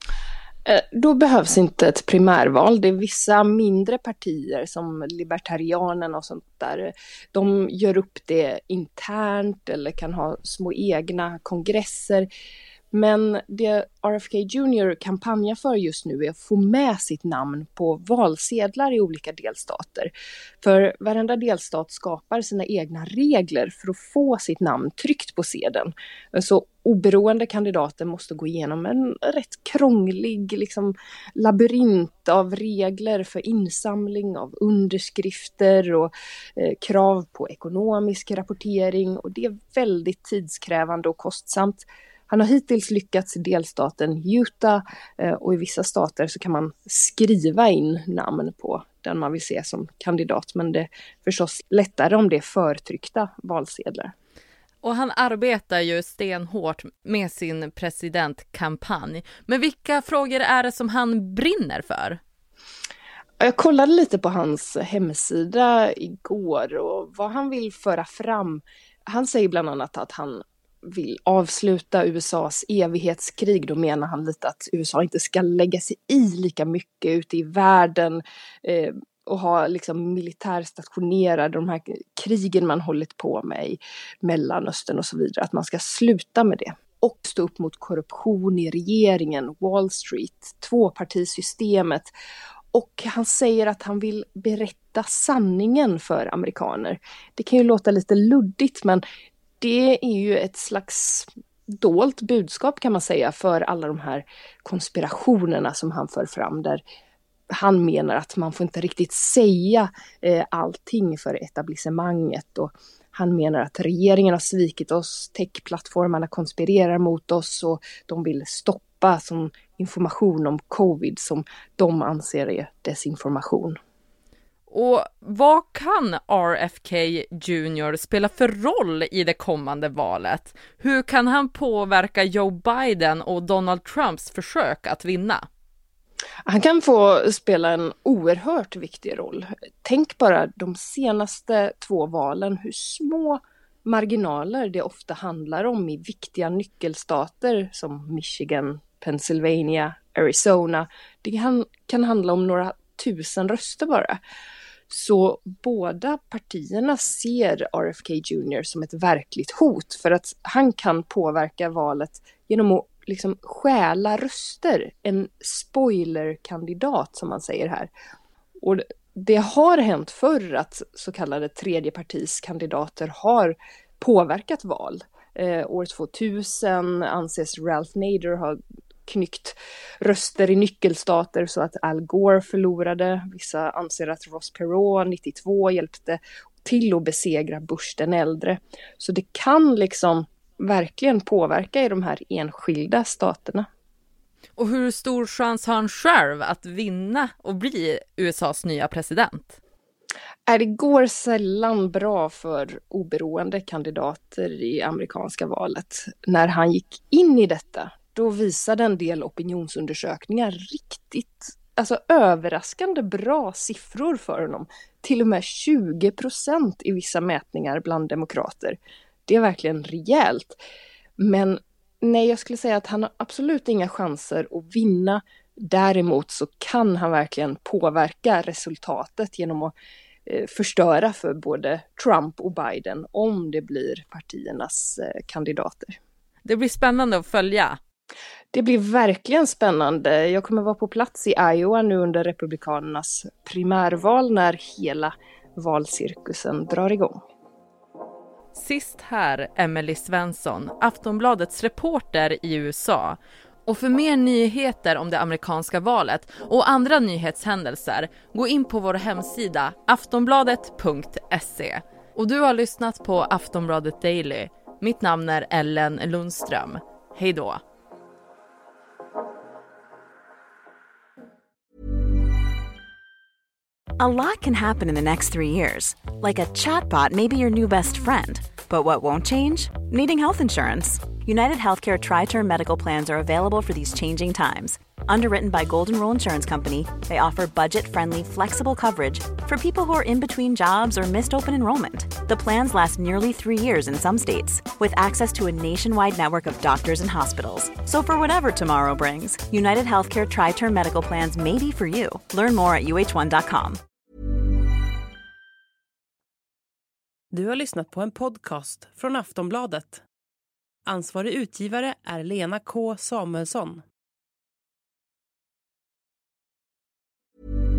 Eh, då behövs inte ett primärval. Det är vissa mindre partier som Libertarianerna och sånt där. De gör upp det internt eller kan ha små egna kongresser. Men det RFK Jr kampanjar för just nu är att få med sitt namn på valsedlar i olika delstater. För varenda delstat skapar sina egna regler för att få sitt namn tryckt på sedeln. Så oberoende kandidater måste gå igenom en rätt krånglig liksom, labyrint av regler för insamling av underskrifter och eh, krav på ekonomisk rapportering och det är väldigt tidskrävande och kostsamt. Han har hittills lyckats i delstaten Utah eh, och i vissa stater så kan man skriva in namn på den man vill se som kandidat. Men det är förstås lättare om det är förtryckta valsedlar. Och han arbetar ju stenhårt med sin presidentkampanj. Men vilka frågor är det som han brinner för? Jag kollade lite på hans hemsida igår och vad han vill föra fram. Han säger bland annat att han vill avsluta USAs evighetskrig, då menar han lite att USA inte ska lägga sig i lika mycket ute i världen eh, och ha liksom militärstationerade, de här krigen man hållit på med i Mellanöstern och så vidare, att man ska sluta med det. Och stå upp mot korruption i regeringen, Wall Street, tvåpartisystemet. Och han säger att han vill berätta sanningen för amerikaner. Det kan ju låta lite luddigt men det är ju ett slags dolt budskap kan man säga för alla de här konspirationerna som han för fram där han menar att man får inte riktigt säga eh, allting för etablissemanget och han menar att regeringen har svikit oss, techplattformarna konspirerar mot oss och de vill stoppa som information om covid som de anser är desinformation. Och vad kan RFK Jr spela för roll i det kommande valet? Hur kan han påverka Joe Biden och Donald Trumps försök att vinna? Han kan få spela en oerhört viktig roll. Tänk bara de senaste två valen, hur små marginaler det ofta handlar om i viktiga nyckelstater som Michigan, Pennsylvania, Arizona. Det kan, kan handla om några tusen röster bara. Så båda partierna ser RFK Jr som ett verkligt hot för att han kan påverka valet genom att liksom stjäla röster. En spoilerkandidat som man säger här. Och det har hänt förr att så kallade tredjepartiskandidater har påverkat val. Eh, år 2000 anses Ralph Nader ha knyckt röster i nyckelstater så att Al Gore förlorade. Vissa anser att Ross Perot 92 hjälpte till att besegra Bush den äldre. Så det kan liksom verkligen påverka i de här enskilda staterna. Och hur stor chans har han själv att vinna och bli USAs nya president? Det går sällan bra för oberoende kandidater i amerikanska valet. När han gick in i detta då visade en del opinionsundersökningar riktigt, alltså överraskande bra siffror för honom. Till och med 20 procent i vissa mätningar bland demokrater. Det är verkligen rejält. Men nej, jag skulle säga att han har absolut inga chanser att vinna. Däremot så kan han verkligen påverka resultatet genom att eh, förstöra för både Trump och Biden om det blir partiernas eh, kandidater. Det blir spännande att följa. Det blir verkligen spännande. Jag kommer vara på plats i Iowa nu under Republikanernas primärval när hela valcirkusen drar igång. Sist här, Emily Svensson, Aftonbladets reporter i USA. Och för mer nyheter om det amerikanska valet och andra nyhetshändelser, gå in på vår hemsida aftonbladet.se. Och du har lyssnat på Aftonbladet Daily. Mitt namn är Ellen Lundström. Hej då! A lot can happen in the next three years. Like a chatbot may be your new best friend. But what won't change? Needing health insurance. United Healthcare Tri Term Medical Plans are available for these changing times. Underwritten by Golden Rule Insurance Company, they offer budget friendly, flexible coverage for people who are in between jobs or missed open enrollment. The plans last nearly three years in some states, with access to a nationwide network of doctors and hospitals. So, for whatever tomorrow brings, United Healthcare Tri Term Medical Plans may be for you. Learn more at uh1.com. Du har lyssnat på en podcast från Aftonbladet. Ansvarig utgivare är Lena K Samuelsson.